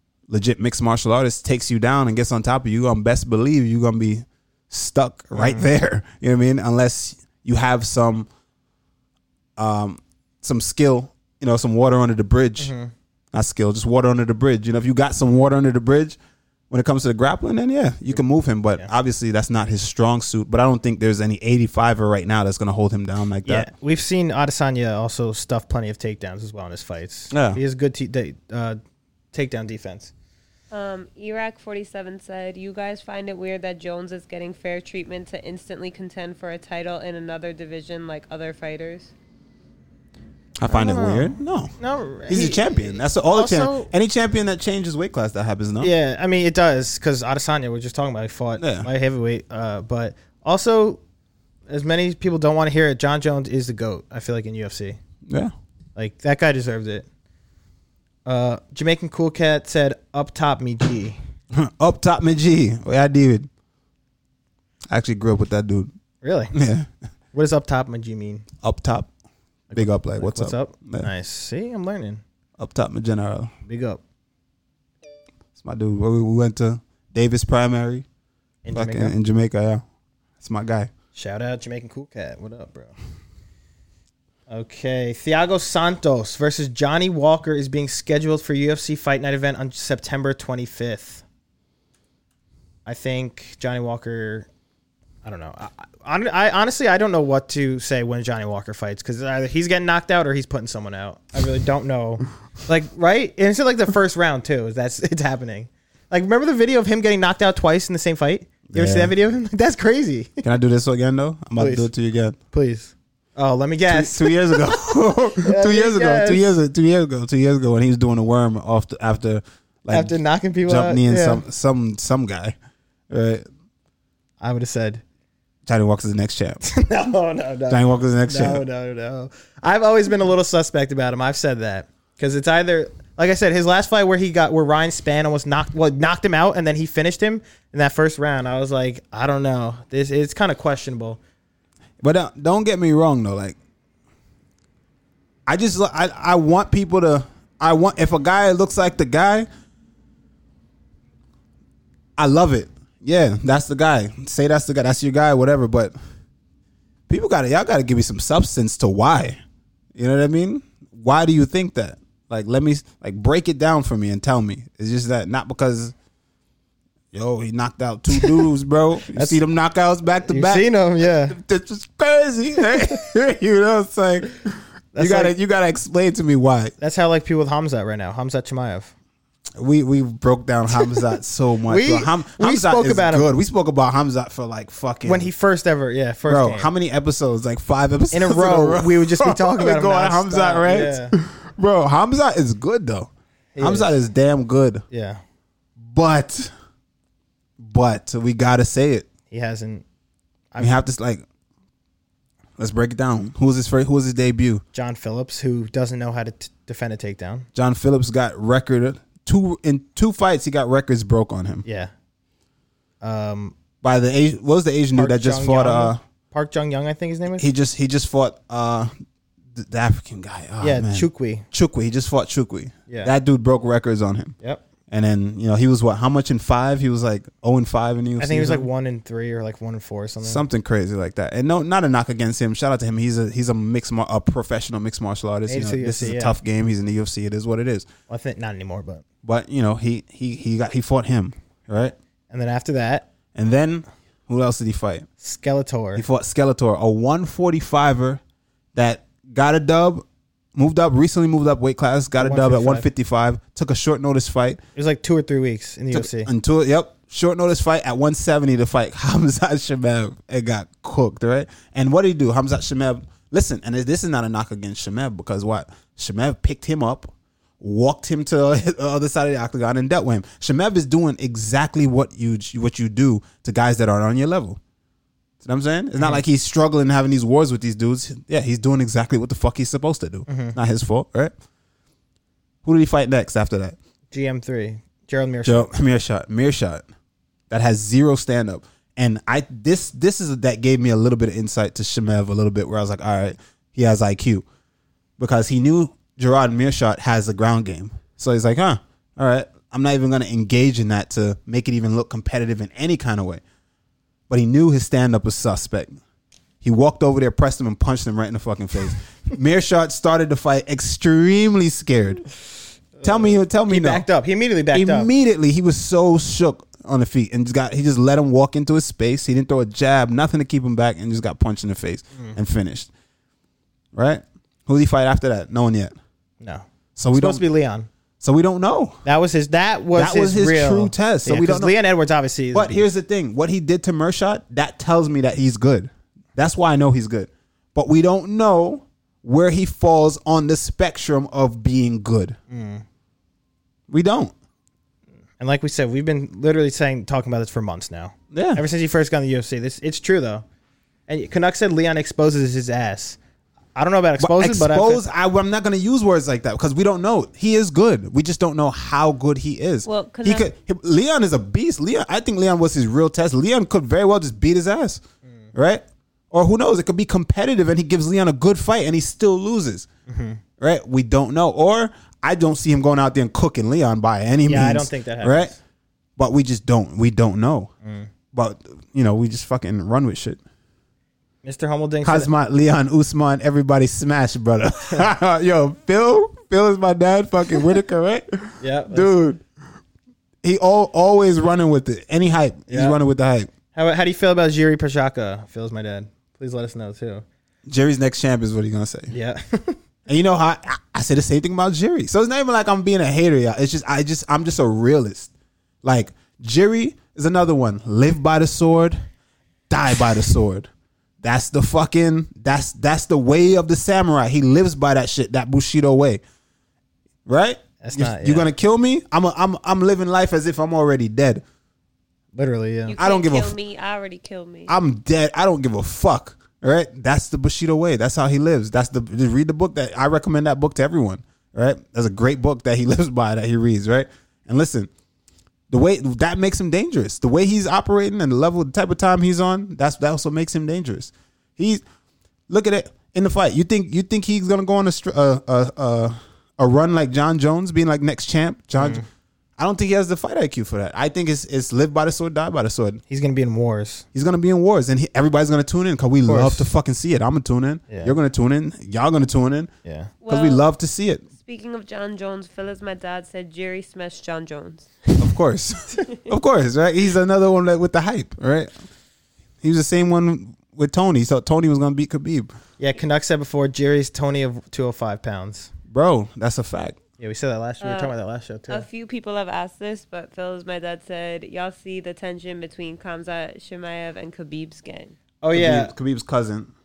legit mixed martial artist takes you down and gets on top of you. I'm best believe you're gonna be stuck right there. You know what I mean? Unless you have some um some skill, you know, some water under the bridge. Not skill, just water under the bridge. You know, if you got some water under the bridge when it comes to the grappling, then yeah, you can move him. But obviously that's not his strong suit. But I don't think there's any 85er right now that's gonna hold him down like Yeah, that. we've seen Adesanya also stuff plenty of takedowns as well in his fights. Yeah. he has good te- de- uh, takedown defense. Um, Iraq 47 said, You guys find it weird that Jones is getting fair treatment to instantly contend for a title in another division like other fighters? I find it don't know. weird. No. No, He's a he- champion. That's all the also- champion. Any champion that changes weight class that happens, no? Yeah, I mean it does because Adesanya, we are just talking about, he fought Yeah. light heavyweight. Uh, but also, as many people don't want to hear it, John Jones is the goat. I feel like in UFC, Yeah. like that guy deserved it. Uh, Jamaican Cool Cat said, "Up top, me G." Up top, McGee. Yeah, I did. I actually grew up with that dude. Really? Yeah. What does up top, me G mean? Up top. Big up, like, what's, What's up? up? Yeah. Nice. See, I'm learning. Up top, my general. Big up. It's my dude. We we went to Davis Primary In fucking Jamaica. in Jamaica. Yeah. It's my guy. Shout out Jamaican Cool Cat. What up, bro? Okay, Thiago Santos versus Johnny Walker is being scheduled for UFC Fight Night event on September 25th. I think Johnny Walker. I don't know. I, I, I honestly I don't know what to say when Johnny Walker fights because either he's getting knocked out or he's putting someone out. I really don't know. like right, and it's like the first round too. That's it's happening. Like remember the video of him getting knocked out twice in the same fight? You ever see Yeah. that video? of him? That's crazy. Can I do this again, though? I'm about to do Please. it to you again. Please. Oh, let me guess. Two years ago. two years ago. guess. Two years Two years ago. Two years ago when he was doing a worm off the, after, like, After knocking people jump out. knee and yeah. some, some, some guy. Right. I would have said. Johnny Walker's the next champ. no, no, no. Johnny Walker's the next no, champ. no, no. I've always been a little suspect about him. I've said that. Because it's either like I said, his last fight where he got where Ryan Span almost knocked well, knocked him out and then he finished him in that first round. I was like, I don't know. This it's kind of questionable. But uh, don't get me wrong though. Like, I just I I want people to I want if a guy looks like the guy, I love it. Yeah, that's the guy. Say that's the guy. That's your guy. Whatever. But people got to y'all got to give me some substance to why. You know what I mean? Why do you think that? Like, let me like break it down for me and tell me. It's just that not because. Yo, he knocked out two dudes, bro. You see them knockouts back to You've back seen him, yeah. that's just crazy. right? you know, it's like you That's gotta like- you gotta explain to me why That's how like people with Hamzat right now. Hamzat Chimaev. we we broke down Hamzat so much. We- bro. Ham, we Hamzat spoke is about him. good. We spoke about Hamzat for like fucking When he first ever, yeah, first bro. game. How many episodes? Like five episodes in a row, we would just be talking We about him go on nonstop. Hamzat, right? Yeah. Bro, Hamzat is good though. Hamzat is damn good, yeah. but but we gotta say it. He hasn't We have to like let's break it down. Who was his first? Who was his debut? John Phillips, who doesn't know how to t- defend a takedown. John Phillips got record two in two fights. He got records broke on him Yeah. Um, by the Asi- what was the Asian dude that just fought? Uh, Park Jung Young, I think his name is. he just he just fought uh the, the African guy. Oh, yeah, man. Chukwi. Chukwi. He just fought Chukwi. Yeah. that dude broke records on him. Yep. And then you know he was what? How much in five? He was like zero and five, and he I think he was like one and three or like one and four or something. something crazy like that. And no, not a knock against him. Shout out to him. He's a he's a mixed mar- a professional mixed martial artist. You Made it know, to the this is UFC, a yeah. tough game. He's in the UFC. It is what it is. Well, I think not anymore, but But you know, he he he got he fought him, right? And then after that, And then who else did he fight? He Skeletor. fought Skeletor, a 145er that got a dub, moved up recently, moved up weight class, got a dub at 155, took a short notice fight, It was like two or three weeks in the took UFC. until yep, short notice fight at 170 to fight Hamzat Shemab and got cooked, right? And what did he do? Hamzat Shemab, listen, and this is not a knock against Shemab because what Shemab picked him up. Walked him to the other side of the octagon and dealt with him. Shemab is doing exactly what you what you do to guys that aren't on your level. See what I'm saying? It's not like he's struggling having these wars with these dudes. Yeah, he's doing exactly what the fuck he's supposed to do. Not his fault, right? Who did he fight next after that? GM3. Gerald Mearsheimer. Joe Mearshot. Mearshot. That has zero stand up. And I this this is that gave me a little bit of insight to Shemev a little bit where I was like, all right, he has IQ. Because he knew Gerard Mearshot has a ground game. So he's like, huh, all right, I'm not even gonna engage in that to make it even look competitive in any kind of way. But he knew his stand up was suspect. He walked over there, pressed him, and punched him right in the fucking face. Mearshot started the fight extremely scared. Tell me, tell me, He no backed up. He immediately backed up. immediately he was so shook on the feet and just got he just let him walk into his space. He didn't throw a jab, nothing to keep him back, and just got punched in the face Mm-hmm. and finished. Right? Who did he fight after that? No one yet. No. So we supposed don't. to be Leon. so we don't know. That was his. That was That his, was his real- true test, so Yeah, we don't 'cause know- Leon Edwards obviously. Is But the- here's the thing: what he did to Mershot that tells me that he's good. That's why I know he's good. But we don't know where he falls on the spectrum of being good. Mm. We don't. and like we said, we've been literally saying talking about this for months now. Yeah. Ever since he first got in the UFC, this it's true though. And Canuck said Leon exposes his ass. I don't know about But exposes, but, I- expose, I, am not going to use words like that because we don't know. He is good. We just don't know how good he is. Well, 'cause he I- could. he- Leon is a beast. Leon, I think Leon was his real test. Leon could very well just beat his ass, Mm. right? Or who knows? It could be competitive, and he gives Leon a good fight, and he still loses, Mm-hmm. right? We don't know. Or I don't see him going out there and cooking Leon by any means. Yeah, I don't think that happens. Mm. Right? But we just don't. We don't know. But you know, we just fucking run with shit. Mr. Hummelding. said- Cosmot, Leon, Usman, everybody smash, brother. Yo, Phil, Phil is my dad, fucking Whitaker, right? Yeah, that's- Dude. He all, always running with it. Any hype, he's Yeah. running with the hype. How, how do you feel about Jiri Pashaka? Phil's my dad. Please let us know too. Jerry's next champ is what he's gonna say. Yeah. And you know how I, I say the same thing about Jerry. So it's not even like I'm being a hater, y'all. It's just I just I'm just a realist. Like Jerry is another one. Live by the sword, die by the sword. That's the fucking that's that's the way of the samurai. He lives by that shit, that Bushido way. Right? That's you, not- You're yeah. gonna kill me? I'm a, I'm I'm living life as if I'm already dead. Literally, yeah. You I don't can't give a kill f- me. I already killed me. I'm dead. I don't give a fuck. All right. That's the Bushido way. That's how he lives. That's the just read the book that I recommend that book to everyone. All right. That's a great book that he lives by that he reads. Right. And listen, the way that makes him dangerous, the way he's operating and the level, the type of time he's on, that's that's what makes him dangerous. He's look at it in the fight. You think you think he's gonna go on a str- a a, a, a run like John Jones, being like next champ, John. I don't think he has the fight IQ for that. I think it's it's live by the sword, die by the sword. He's gonna be in wars. He's gonna be in wars, and he, everybody's gonna tune in because we course. love to fucking see it. I'm gonna tune in. Yeah. You're gonna tune in. Y'all gonna tune in because Yeah. we Well- love to see it. Speaking of John Jones, Phil is my dad said Jerry smashed John Jones. Of course, of course, right? He's another one that, with the hype, right? He was the same one with Tony. So Tony was gonna beat Khabib, Yeah, Canuck said before Jerry's Tony of 205 pounds. bro. That's a fact. Yeah, we said that last. we were talking about that last show A too. few people have asked this, but Phil is my dad said y'all see the tension between Kamzat Shemaev and Khabib's gang. Oh yeah, Khabib- Khabib's cousin.